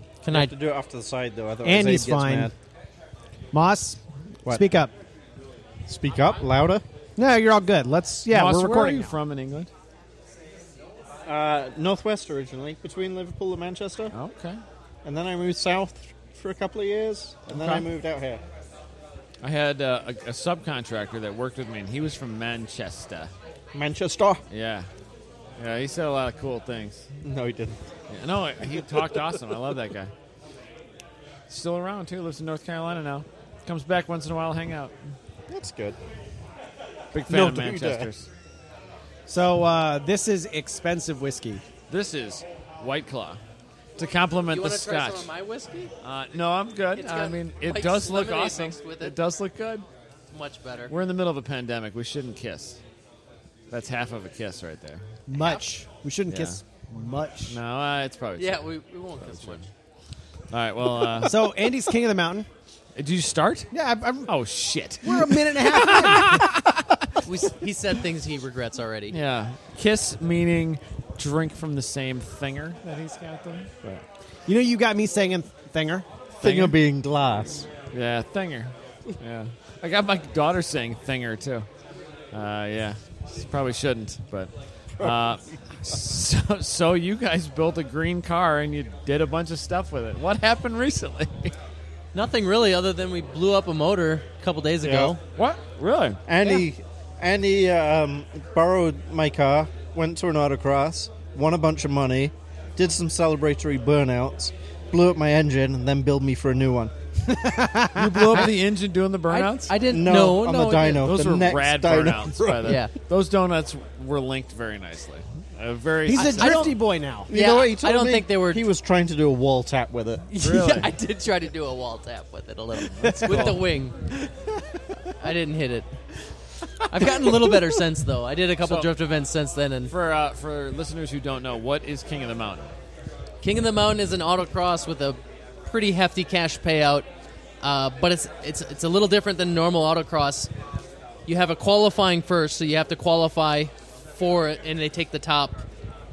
Can I? have to do it off to the side though. Otherwise, Andy's Abe gets fine. mad. Moss, What? speak up. Speak up louder. No, you're all good. Let's yeah, Moss, we're Where are recording. you now. from in England? Uh, Northwest originally, between Liverpool and Manchester, Okay. and then I moved south for a couple of years, and then Okay. I moved out here. I had uh, a, a subcontractor that worked with me, and he was from Manchester. Manchester? Yeah. Yeah, he said a lot of cool things. No, he didn't. Yeah, no, he talked awesome. I love that guy. Still around, too. Lives in North Carolina now. Comes back once in a while, hang out. That's good. Big fan No, of do that. Manchester's. So uh, this is expensive whiskey. This is White Claw. To complement You the want to try scotch. some of my whiskey? uh, no, I'm good. It's I got mean, it Mike's does look lemonade awesome. mixed with it it. does look good. Much better. We're in the middle of a pandemic. We shouldn't kiss. That's half of a kiss right there. Much. We shouldn't Yeah. kiss much. No, uh, it's probably. Yeah, we, we won't kiss much. All right. Well, uh, So Andy's king of the mountain. did you start? Yeah, I'm, I'm, Oh shit. we're a minute and a half. in. We, s- he said things he regrets already. Yeah. Kiss meaning drink from the same thinger that he's got there. You know, you got me singing thinger. Thing of being glass. Yeah, thinger. Yeah. I got my daughter saying thinger too. Uh, yeah. She Probably shouldn't, but. Uh, so, so you guys built a green car and you did a bunch of stuff with it. What happened recently? Nothing really, other than we blew up a motor a couple days ago. What? Really? Andy, Andy um, borrowed my car, went to an autocross, won a bunch of money, did some celebratory burnouts, blew up my engine, and then billed me for a new one. You blew up the engine doing the I, burnouts? I didn't No, know. on no, the I didn't. dyno. those the were next rad dyno. burnouts. By the, Yeah. Those donuts were linked very nicely. A very He's a I don't- drifty boy now. You Yeah, know what he I told don't me? think they were- He was trying to do a wall tap with it. Really? I did try to do a wall tap with it a little, with the wing. I didn't hit it. I've gotten a little better since though. I did a couple So- drift events since then, and for uh, for listeners who don't know, what is King of the Mountain? King of the Mountain is an autocross with a pretty hefty cash payout, uh, but it's it's it's a little different than normal autocross. You have a qualifying first, so you have to qualify for it, and they take the top